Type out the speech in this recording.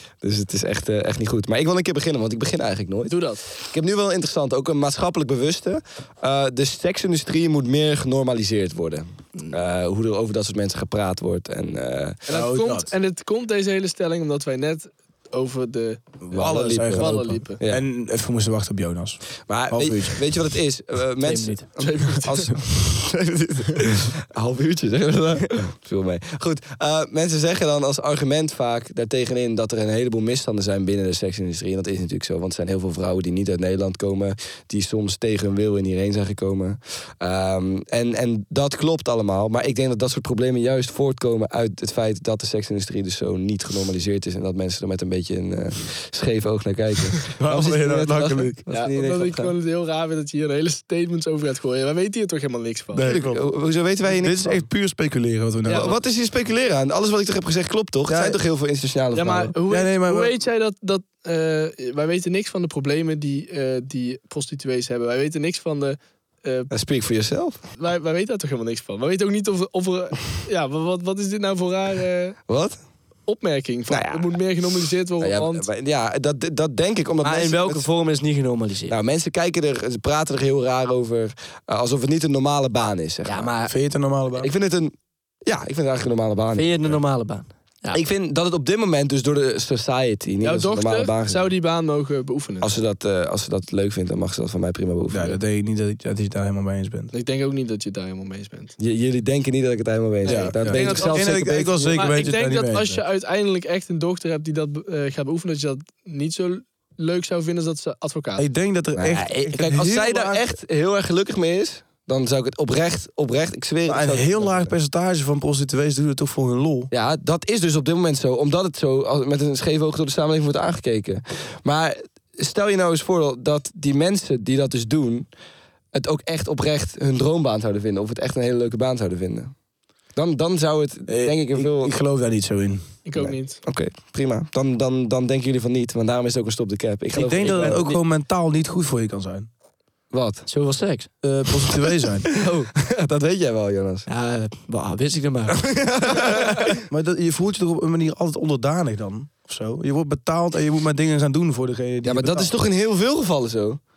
Dus het is echt, eh, echt niet goed. Maar ik wil een keer beginnen, want ik begin eigenlijk nooit. Doe dat. Ik heb nu wel interessant, ook een maatschappelijk bewuste. Eh, de seksindustrie moet meer genormaliseerd worden. Eh, hoe er over dat soort mensen gepraat wordt. En, eh, En, dat Nou, komt, dat. en het komt deze hele stelling omdat wij net over de Wallen liepen. zijn gelopen. ballen liepen. Ja. En even moesten wachten op Jonas. maar Half weet, uurtje. weet je wat het is? Eh, mensen, minuten. als, half uurtje, zeg maar. dat? Viel mee. Goed, eh, mensen zeggen dan als argument vaak daartegenin dat er een heleboel misstanden zijn binnen de seksindustrie. En dat is natuurlijk zo, want er zijn heel veel vrouwen die niet uit Nederland komen, die soms tegen hun wil in hierheen zijn gekomen. Ehm, en, en dat klopt allemaal, maar ik denk dat dat soort problemen juist voortkomen uit het feit dat de seksindustrie dus zo niet genormaliseerd is en dat mensen er met een beetje een eh, scheef oog naar kijken. Waarom ben je zit nou net te lachen? makkelijk? Was Ja, er niet omdat ineens ik opgegaan? gewoon het heel raar vind dat je hier hele statements over gaat gooien. Wij weten hier toch helemaal niks van. Nee, Ho- Hoezo weten wij hier Dit niks is van? echt puur speculeren wat we nou Wa- Wat is hier speculeren aan? Alles wat ik toch heb gezegd klopt toch? Er Ja, zijn toch heel veel internationale Ja, maar vrouwen? hoe, Ja, weet- nee, maar hoe we- weet jij dat... dat eh, wij weten niks van de problemen die, eh, die prostituees hebben. Wij weten niks van de... eh, Nou, Speak for yourself. wij, wij weten daar toch helemaal niks van. Wij weten ook niet of, of er... ja, wa- wat, wat is dit nou voor raar eh, Wat? opmerking? Van, Nou ja. Het moet meer genormaliseerd worden, Nou ja, want... maar- ja dat, dat denk ik. Omdat Maar Ah, in mensen welke met- vorm is het niet genormaliseerd? Nou, mensen kijken er, ze praten er heel raar over. eh, alsof het niet een normale baan is. Zeg ja, maar. maar Vind je het een normale baan? Ik vind het een. Ja, ik vind het eigenlijk een normale baan. vind je het een normale baan? ja. Ik vind dat het op dit moment dus door de society niet Jouw als een normale baan dochter gezien zou die baan mogen beoefenen. wordt. Als ze, dat, eh, als ze dat leuk vindt, dan mag ze dat van mij prima beoefenen. Ja, dat denk ik niet dat, ik- dat je het daar helemaal mee eens bent. Ik denk ook niet dat je daar helemaal mee eens bent. J- jullie denken niet dat ik het helemaal mee eens ben. Dat ja. weet Ik ik denk zelf dat- zeker ik, beter. ik was zeker Maar weten ik denk dat, je het daar niet dat mee als eens je bent. uiteindelijk echt een dochter hebt die dat eh, gaat beoefenen, dat je dat niet zo leuk zou vinden als dat ze advocaat. Ik denk dat er Nou ja, echt... ik- kijk, als heel zij daar laag- echt heel erg gelukkig mee is, dan zou ik het oprecht, oprecht, ik zweer het. maar ik Een zou het- heel laag percentage van prostituees doet het toch voor hun lol. Ja, dat is dus op dit moment zo, omdat het zo als- met een scheef oog door de samenleving wordt aangekeken. Maar stel je nou eens voor dat die mensen die dat dus doen, het ook echt oprecht hun droombaan zouden vinden, of het echt een hele leuke baan zouden vinden. Dan, dan zou het, Eh, denk ik, een veel. ik Oké, geloof daar niet zo in. Ik ook niet. prima. Dan, dan, dan denken jullie van niet, want daarom is het ook een stop de cap. Ik, Ik geloof- denk dat ben- het ook gewoon mentaal niet goed voor je kan zijn. Wat? Oh. Zoveel seks? Eh, prostituee zijn. dat weet jij wel, Jonas. Ja, eh, wauw, wist ik dat maar. Maar dat, je voelt je er op een manier altijd onderdanig dan. Of zo. Je wordt betaald en je moet maar dingen gaan doen voor degene die Ja, maar je dat is betaalt. toch in heel veel gevallen zo?